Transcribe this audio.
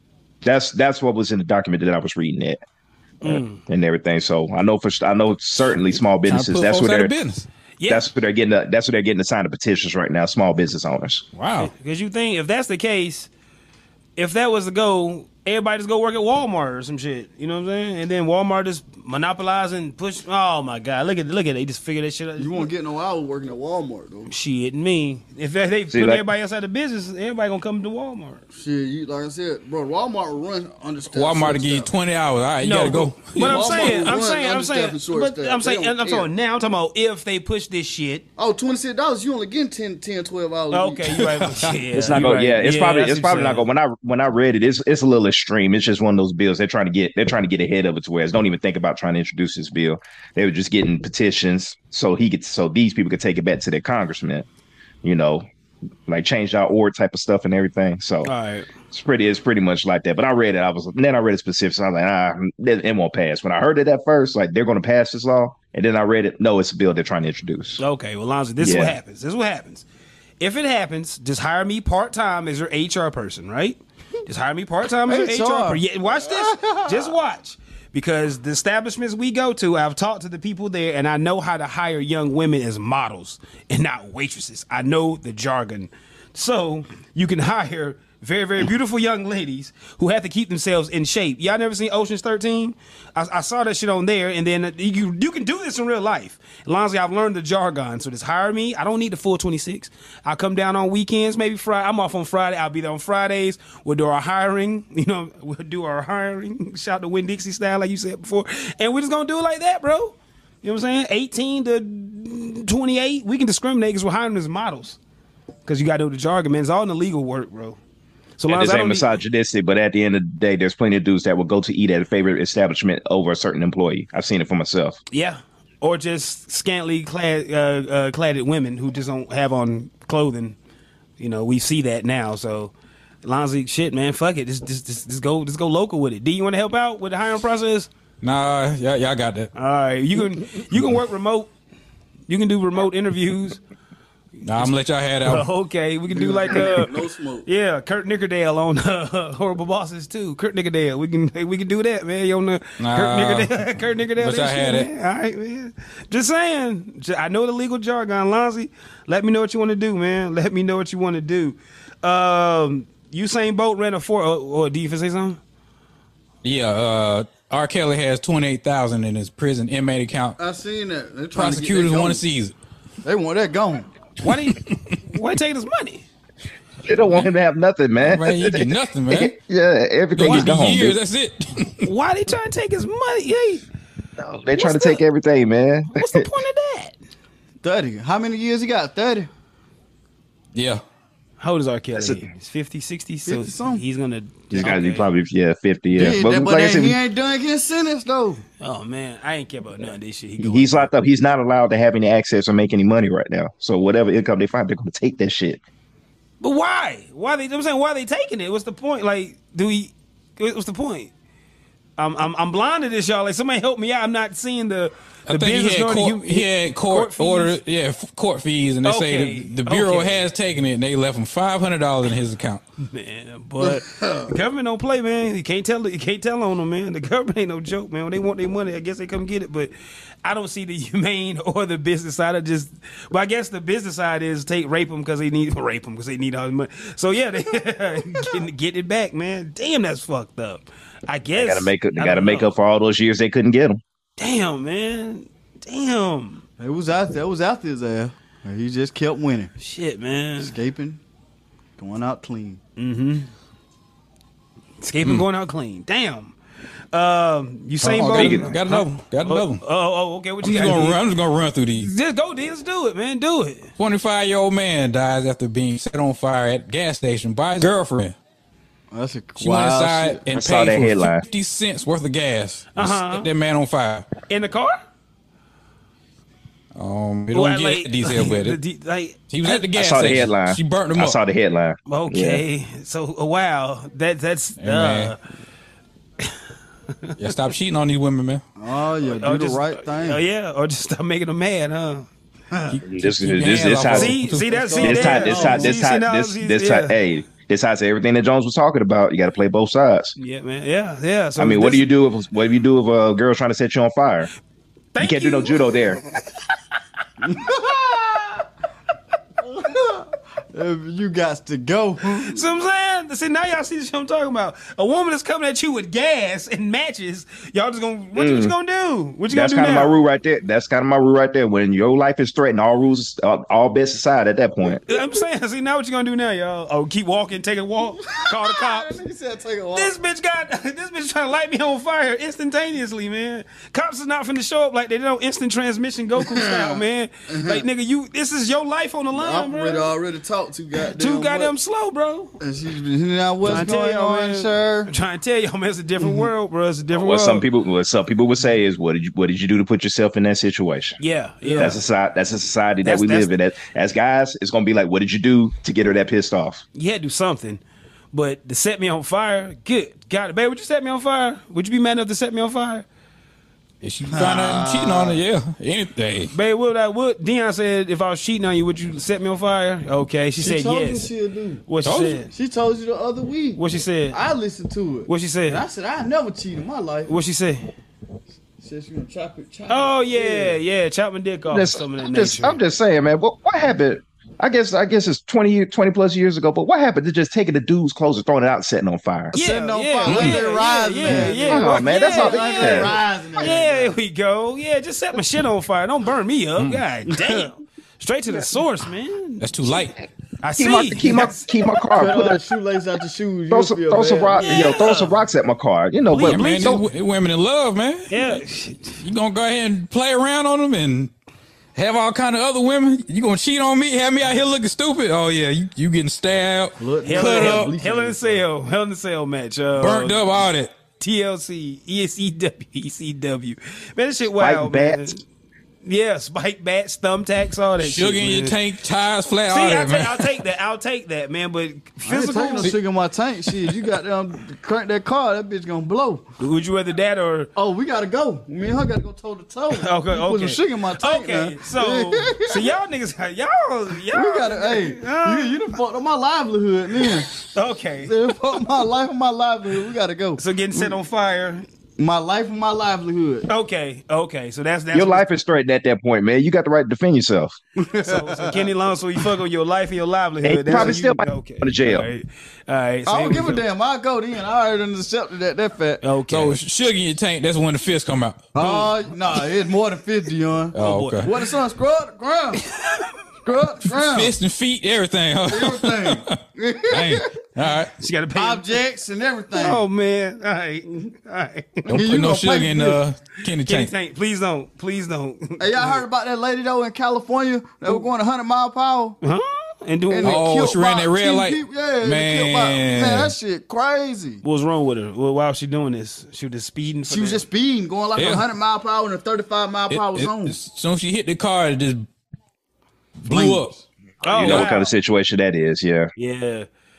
that's that's what was in the document that I was reading it uh, and everything. So I know for I know certainly small Trying Mm. to businesses. put That's folks what out they're of business. Yeah. that's what they're getting. The, that's what they're getting to sign the petitions right now. Small business owners. Wow. Because you think if that's the case, if that was the goal, everybody just go work at Walmart or some shit. You know what I'm saying? And then Walmart just monopolizing, push. Oh my God, look at look at it. they just figure that shit out. You won't get no hour working at Walmart though. shit me. If they, they See, put like- everybody else out of business, everybody gonna come to Walmart. Shit, you like I said, bro. Walmart will run under. staff, Walmart to short give you staff. twenty hours. All right, you gotta go. But I'm Walmart saying, I'm run saying, I'm understaffed saying, and short but staffed. I'm They saying, don't I'm care. talking now. I'm talking about if they push this shit. Oh, Oh, twenty six dollars. You only getting 10, 10 12 dollars. Okay, you right. Yeah, It's not you gonna. right. Yeah, it's probably that's it's what probably you're not gonna. When I when I read it, it's it's a little extreme. It's just one of those bills they're trying to get. They're trying to get ahead of it to where it's don't even think about trying to introduce this bill. They were just getting petitions so he could so these people could take it back to their congressman. You know, like change our order type of stuff and everything. So saying. All right. it's pretty it's pretty much like that. But I read it. I was and then I read it specifics. I was like, ah, it, it won't pass. When I heard it at first, like they're gonna pass this law, and then I read it. No, it's a bill they're trying to introduce. Okay, well, Lonzo, this is what Yeah. happens. This is what happens. If it happens, just hire me part time as your HR person, right? Just hire me part time as your HR HR. person. Yeah, watch this. just watch. Because the establishments we go to, I've talked to the people there and I know how to hire young women as models and not waitresses. I know the jargon. So you can hire very, very beautiful young ladies who have to keep themselves in shape. Y'all never seen Ocean's 13? I, I saw that shit on there, and then you you can do this in real life. Lonzo, I've learned the jargon, so just hire me. I don't need the full 26. I'll come down on weekends, maybe Friday. I'm off on Friday. I'll be there on Fridays. We'll do our hiring. You know, we'll do our hiring. Shout to Win Dixie style, like you said before. And we're just going to do it like that, bro. You know what I'm saying? 18 to 28, we can discriminate because we're hiring as models. Because you got to do the jargon, man. It's all in the legal work, bro. So And long as this I ain't don't need- misogynistic, but at the end of the day, there's plenty of dudes that will go to eat at a favorite establishment over a certain employee. I've seen it for myself. Yeah, or just scantily clad, uh, uh, cladded women who just don't have on clothing. You know, we see that now. So, Lonzy, shit, man, fuck it. Just, just, just, just go, just go local with it. D, you want to help out with the hiring process? Nah, y'all, y'all got that. All right, you can, you can work remote. You can do remote interviews. Nah, I'm gonna let y'all have that. one. Okay, we can do like uh, No smoke. yeah, Kurt Nickerdale on uh, Horrible Bosses too. Kurt Nickerdale, we can we can do that, man. You on the Nah, Kurt Nickerdale? Kurt Nickerdale, but that y'all had shit, it. man. All right, man. Just saying, J- I know the legal jargon, Lonzy. Let me know what you want to do, man. Let me know what you want to do. Um, Usain Bolt ran a four. Or, or do you finna say something? Yeah, uh, R. Kelly has twenty eight thousand in his prison inmate account. I seen that. They trying to get Prosecutors that want gone. to seize it. They want that gone. Why do you, why you taking his money? They don't want him to have nothing, man. Right, you get nothing, man. yeah, everything is It'd be gone. years. dude. That's it. Why they trying to take his money? Hey, They trying to what's take the- everything, man. what's the point of that? Thirty. How many years he got? Thirty. yeah. How old is R. Kelly? a- He's 50, 60, so 50 something. he's gonna. These guys be okay. probably yeah fifty. Yeah, Yeah, but that- but like I that- said, he ain't done getting sentenced though. Oh man, I ain't care about none of this shit. He going he's locked up. He's not allowed to have any access or make any money right now. So whatever income they find, they're going to take that shit. But why? Why they? I'm saying why they taking it? What's the point? Like, do we? What's the point? I'm I'm, I'm blind to this, y'all. Like, somebody help me out. I'm not seeing the the I think business. he had nor the court, hum- he had court, fees. order, yeah, f- court fees, and they Okay, say the, the bureau okay. has taken it, and they left him five hundred dollars in his account. man. But the government don't play, man. You can't tell. You can't tell on them, man. The government ain't no joke, man. When they want their money, I guess they come get it. But I don't see the humane or the business side. of just, well, I guess the business side is take rape them because they need rape them because they need all the money. So yeah, they get, get it back, man. Damn, that's fucked up. I They guess got to make up. They I got to don't make know. up for all those years they couldn't get them. Damn, man. Damn. It was out. That was out his ass. And He just kept winning, Shit, man. escaping, going out clean. Escaping, Hmm. going out clean. Damn. Um, you same Oh, boat. got, got another, one, got another. Oh, one. oh, oh, okay. What I'm you just got? gonna run. I'm just gonna run through these. Just go, D. Let's do it, man. Do it. Twenty five year old man dies after being set on fire at gas station by his girlfriend. That's a She went wild. inside Shit. and I saw paid that for headline. fifty cents worth of gas. and Uh-huh. Set that man on fire. In the car? Um, it Well, don't get detail with the it. de- like, He was at the I gas saw the station. headline. She burnt him I up. saw the headline. okay. So uh, wow, that that's Hey, man. uh, yeah, stop cheating on these women, man. Oh yeah, do or the just- right thing. Oh yeah, or just stop making them mad, huh? Yeah. This, Keep your this, this, hands this off how her. See, see that, see this that. Oh, time, this time, this See, time, see, now this she's- this yeah. time, hey, this ties to everything that Jones was talking about. You got to play both sides. Yeah, man. Yeah, yeah. So I mean, what this- do you do if what do you do if a girl trying to set you on fire? You Thank can't do no judo there. you got to go. See what I'm saying? See, now y'all see what I'm talking about. A woman is coming at you with gas and matches. Y'all just gonna what, you- what you gonna do? What Mm. you That's gonna kind do of now? my rule right there. That's kind of my rule right there. When your life is threatened, all rules, uh, all bets aside at that point. I'm saying, see now what you gonna do now, y'all? Oh, keep walking, take a walk, call the cops. He said, take a walk. This bitch got this bitch trying to light me on fire instantaneously, man. Cops is not finna show up like they don't instant transmission Goku style, man. Like nigga, you this is your life on the line, Operator bro. already talked to goddamn. Too goddamn what- slow, bro. And she's been, now Trying what's to tell going y'all, on, man. sir? I'm trying to tell y'all, man, it's a different world, bro. It's a different What world. some people, what some people would say is, what did you, what did you do to put yourself in that situation? yeah, yeah. That's a society. That's a society That's- that we that's- live in. As, as guys, it's gonna be like, what did you do to get her that pissed off? you had to do something. But to set me on fire, good God, babe, would you set me on fire? Would you be mad enough to set me on fire? If she found out I'm cheating on her, yeah, anything. Babe, would I would Dion said if I was cheating on you, would you set me on fire? Okay. She, said told yes. you she'll do. what she Told you. said. She told you the other week. What she said. I listened to it. What she And I said. said, I never cheat in my life. What she said. Said she gonna chop it, chop Oh it. yeah, yeah, chop my dick off or That's- something of that I'm, just, nature. I'm just saying, man. What, what happened? I guess I guess it's 20, year- 20 plus years ago. But what happened to just taking the dude's clothes and throwing it out, and setting it on fire? yeah, Setting on yeah, fire. Let yeah, it yeah, rise, yeah, man. yeah, Come on, man, that's yeah, all- Like Yeah. they rising there. Yeah, there we go. Yeah, just set my shit on fire. Don't burn me up. God damn. Straight to the source, man. That's too light. I see. Keep my keep my keep my car. Cut Put all the a, shoelaces out your shoes. throw you'll some feel throw some bad. rocks. Yo, throw some rocks at my car. You know, but Please, Man, please these don't. wo- these women in love, man. yeah. You gonna go ahead and play around on them and have all kind of other women? You gonna cheat on me? Have me out here looking stupid? Oh yeah, you, you getting stabbed, Look, Hell, Cut hell, up. hell in a Cell, Hell in a Cell match. Uh, burnt up, all that. TLC, ESEW, ECW. E Man, this shit Spike wild, bats. man. Yeah, spike bats, thumbtacks, all that Sugar shit. in your man. tank, tires flat, See, all I'll, that, take, I'll man. take that. I'll take that, man. But I ain't physical, taking no sugar in my tank. Shit, you got them crank that car. That bitch gonna blow. would you rather that or Oh, we gotta go. Me and her gotta go toe to toe. Okay, okay? okay. Put some sugar in my tank. Okay, now. so so y'all niggas, y'all, y'all. we gotta. hey, you, you done fucked up my livelihood, man. okay. You fucked my life and my livelihood. We gotta go. So getting set on fire. My life and my livelihood. Okay, okay. So that's that's Your what- life is threatened at that point, man. You got the right to defend yourself. So, so Kenny Long, so you fuck up your life and your livelihood. Hey, That's probably what you- still might go to jail. All right. All right so I here don't we give a go. damn. I'll go then. I already done accepted that. That fact. Okay. So sugar in your tank. That's when the fist come out. Oh, nah, it's more than 50, on. Oh, okay. What the son? Scrub the ground. Scrub the ground. Fist and feet, everything. Huh? Everything. Dang. All right. she got to pay. Objects and everything. Oh man! All right, all right. Don't You put no gonna sugar pay in for uh Kenny Kenny tank. Tank, please don't, please don't. Hey, y'all heard about that lady though in California that was going 100 mile per hour? Huh? And doing And they what? Oh, killed she ran about that red 10 light. people. Yeah, man. Killed about, Man. man, that shit crazy. What was wrong with her? Well, why was she doing this? She was just speeding. For She was the- just speeding, going like Yeah. 100 mile per hour in a 35 mile per It- hour it- zone. as soon as she hit the car, it just blew up. Oh, You know wow. what kind of situation that is. Yeah. Yeah.